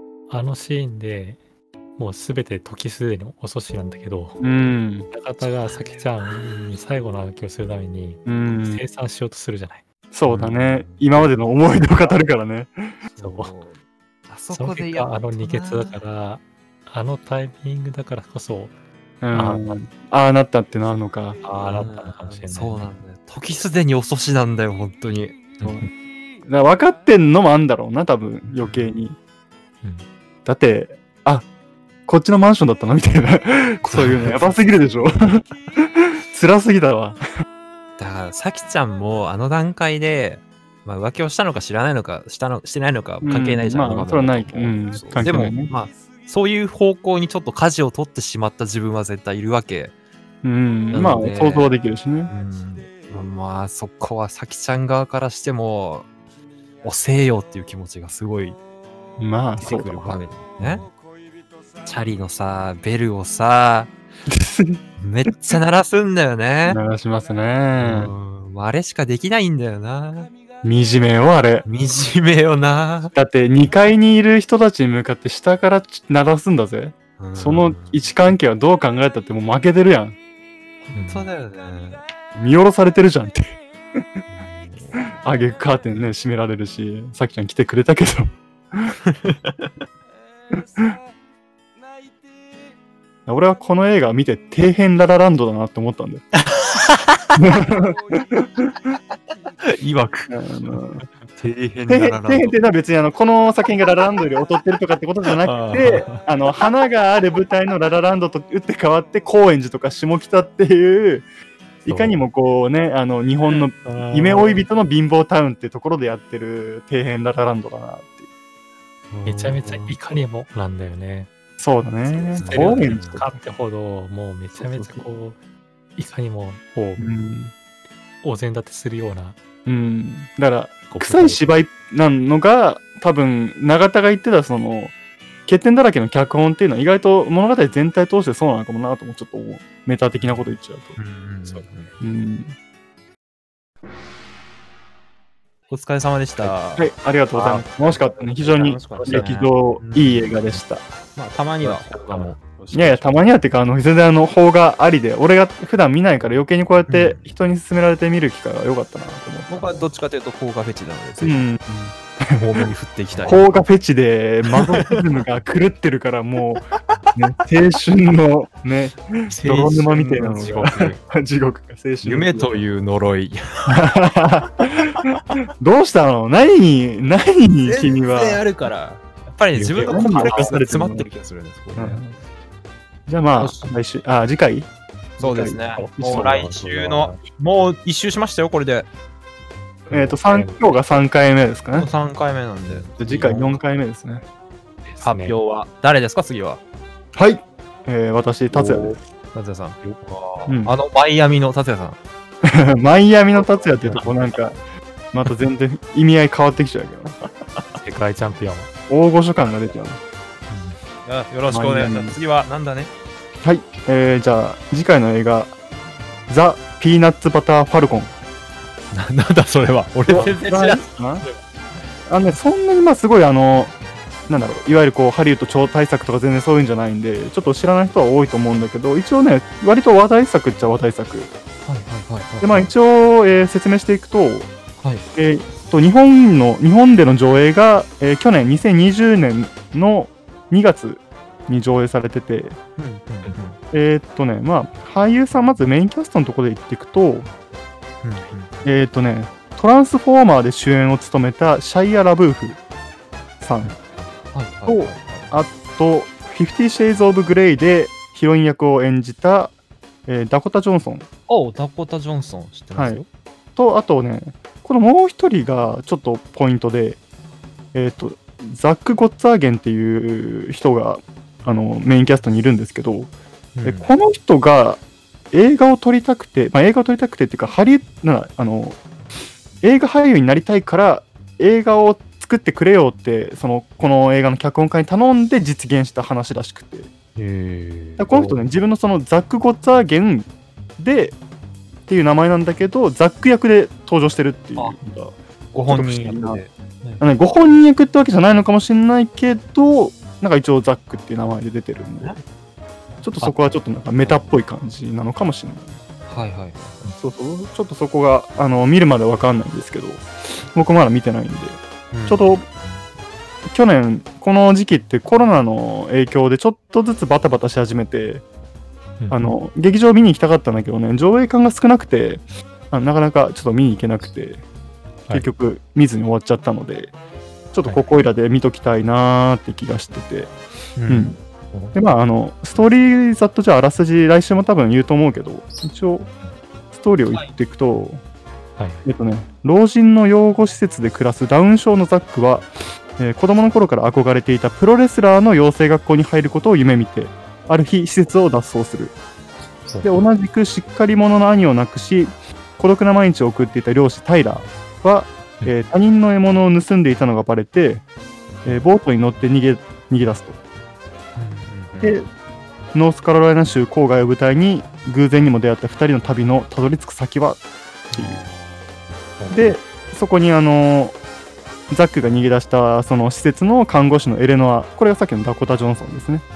あのシーンでもう全て時すでに遅しなんだけどうん中田が咲ちゃんに最後の暗記をするためにうん生産しようとするじゃない、そうだね今までの思い出を語るからねそうあそそこので結や果あの二血血だからあのタイミングだからこそうんあああなったってなるのかああなったのかもしれない、そうなんだよ。時すでに遅しなんだよ、本当に。そうだから分かってんのもあんだろうな多分余計にうんだってあこっちのマンションだったのみたいなそういうのやばすぎるでしょ 辛すぎだわだから、さきちゃんもあの段階で、まあ、浮気をしたのか知らないのかしたのしてないのか関係ないじゃん。うんまあ僕それはもはうないけど、うん、そう関係でないも、ねまあ、そういう方向にちょっと舵を取ってしまった自分は絶対いるわけ。うんなまあので想像はできるしねうん、まあ、そこはさきちゃん側からしても、遅えよっていう気持ちがすごいまあ出てそうくだるわ場面ね。チャリのさ、ベルをさ、めっちゃ鳴らすんだよ ね。流しますうね、ん、あれしかできないんだよな。惨めよあれ惨めよな。だって2階にいる人たちに向かって下からち鳴らすんだぜ、うんその位置関係はどう考えたってもう負けてるやんうんそうだよ ね。見下ろされてるじゃんってあげくカーテンね閉められるしさきちゃん来てくれたけど 俺はこの映画を見て底辺ララランドだなって思ったんだ よいわく。あの底辺底 辺底辺っていうのは別にあのこの作品がララランドより劣ってるとかってことじゃな くてあの花がある舞台のララランドと打って変わって高円寺とか下北っていういかにもこうねあの日本の夢追い人の貧乏タウンってところでやってる底辺ララランドだなっていうめちゃめちゃいかにもなんだよね。そうだねそう高円寺とかか、ってほど、もうめちゃめちゃこう、いかにも、こうう、んお膳立てするような。うん、だからこう臭い芝居なのが多分永田が言ってたその欠点だらけの脚本っていうのは意外と物語全体通してそうなのかもなともちょっと思うメタ的なこと言っちゃうと、そううん、お疲れ様でした。はいありがとうございます楽しかったね非常に楽しかったね劇場いい映画でした、まあ、たまには他も。いやいやたまにはっていうかあの全然あの邦画ありで俺が普段見ないから余計にこうやって人に勧められて見る機会が良かったなと思って僕はどっちかというと、効果フェチなので、うぜひん多めに振っていきたい。邦画フェチでマゾフィズムが狂ってるからもう、ね、青春のね泥沼みたいなのが地獄 地獄が青春の夢という呪い。 どうしたの何に何に全君然は、あるから。やっぱり、ね、自分のコンプレックスが詰まってる気がするんです、こうれねんじゃあまよあし来週あ次回そうですね。そうもう来週の、もう一周しましたよ、これで。えっ、と三今日が3回目ですかもうね3回目なんで。じゃあ次回4回目ですね発表は、誰ですか、次は。はい、えー、私達也で達也さん。うんあの、マイアミの達也さん。す マイアミの達也っていうとこうなんかまた全然意味合い変わってきちゃう世けど界チャンピオン。大御所感が出ちゃうあよろしくお願いしマイアまミす。次は、なんだね。はい、えー、じゃあ次回の映画「ザ・ピーナッツバター・ファルコン」 なんだ、それは。俺全 然知らん。あのね、そんなにまあすごいあのなんだろういわゆるこうハリウッド超大作とか全然そういうんじゃないんでちょっと知らない人は多いと思うんだけど一応ね割と話題作っちゃ話題作はいはいでまあ一応、えー説明していくと,、はいえーと日本の日本での上映が、えー去年2020年の2月に上映されててうんうんえーっとねまあ俳優さんまずメインキャストのところで言っていくとうんうんえー、とね、トランスフォーマーで主演を務めたシャイア・ラブーフさんはいはいはいはいと、フィフティー・シェイズ・オブ・グレイでヒロイン役を演じた、えーダコタ・ジョンソンおダコタ・ジョンソン知ってますよ。と、あとね、このもう一人がちょっとポイントで、えー、と、ザック・ゴッツァーゲンっていう人があのメインキャストにいるんですけど、うんでこの人が映画を撮りたくて、まあ、映画を撮りたくてっていうかハリウッドなあの映画俳優になりたいから映画を作ってくれよってそのこの映画の脚本家に頼んで実現した話らしくてだかへらこの人ね自分のそのザック・ゴッツァーゲンでっていう名前なんだけどザック役で登場してるっていうのがご本人なんで。あのねご本人役ってわけじゃないのかもしれないけどなんか一応ザックっていう名前で出てるんでちょっとそこはちょっとなんかメタっぽい感じなのかもしれないはいはい。そうそうちょっとそこがあの見るまでわかんないんですけど僕まだ見てないんでちょっと去年この時期ってコロナの影響でちょっとずつバタバタし始めてうんあ、の劇場見に行きたかったんだけどね上映感が少なくてあのなかなかちょっと見に行けなくてはい結局見ずに終わっちゃったので、ちょっとここいらで見ときたいなーって気がしてて、ううんん。でまああのストーリーざっとじゃああらすじ来週も多分言うと思うけど一応ストーリーを言っていくと、はい。えっとね、老人の養護施設で暮らすダウン症のザックは、えー子供の頃から憧れていたプロレスラーの養成学校に入ることを夢見て、ある日、施設を脱走する。そうで、同じくしっかり者の兄を亡くし、孤独な毎日を送っていた漁師タイラーは、えー他人の獲物を盗んでいたのがバレて、えーボートに乗って逃げ逃げ出すと。で、ノースカロライナ州郊外を舞台に、偶然にも出会った2人の旅のたどり着く先はっていう。でそこにあのザックが逃げ出したその施設の看護師のエレノアこれがさっきのダコタ・ジョンソンですね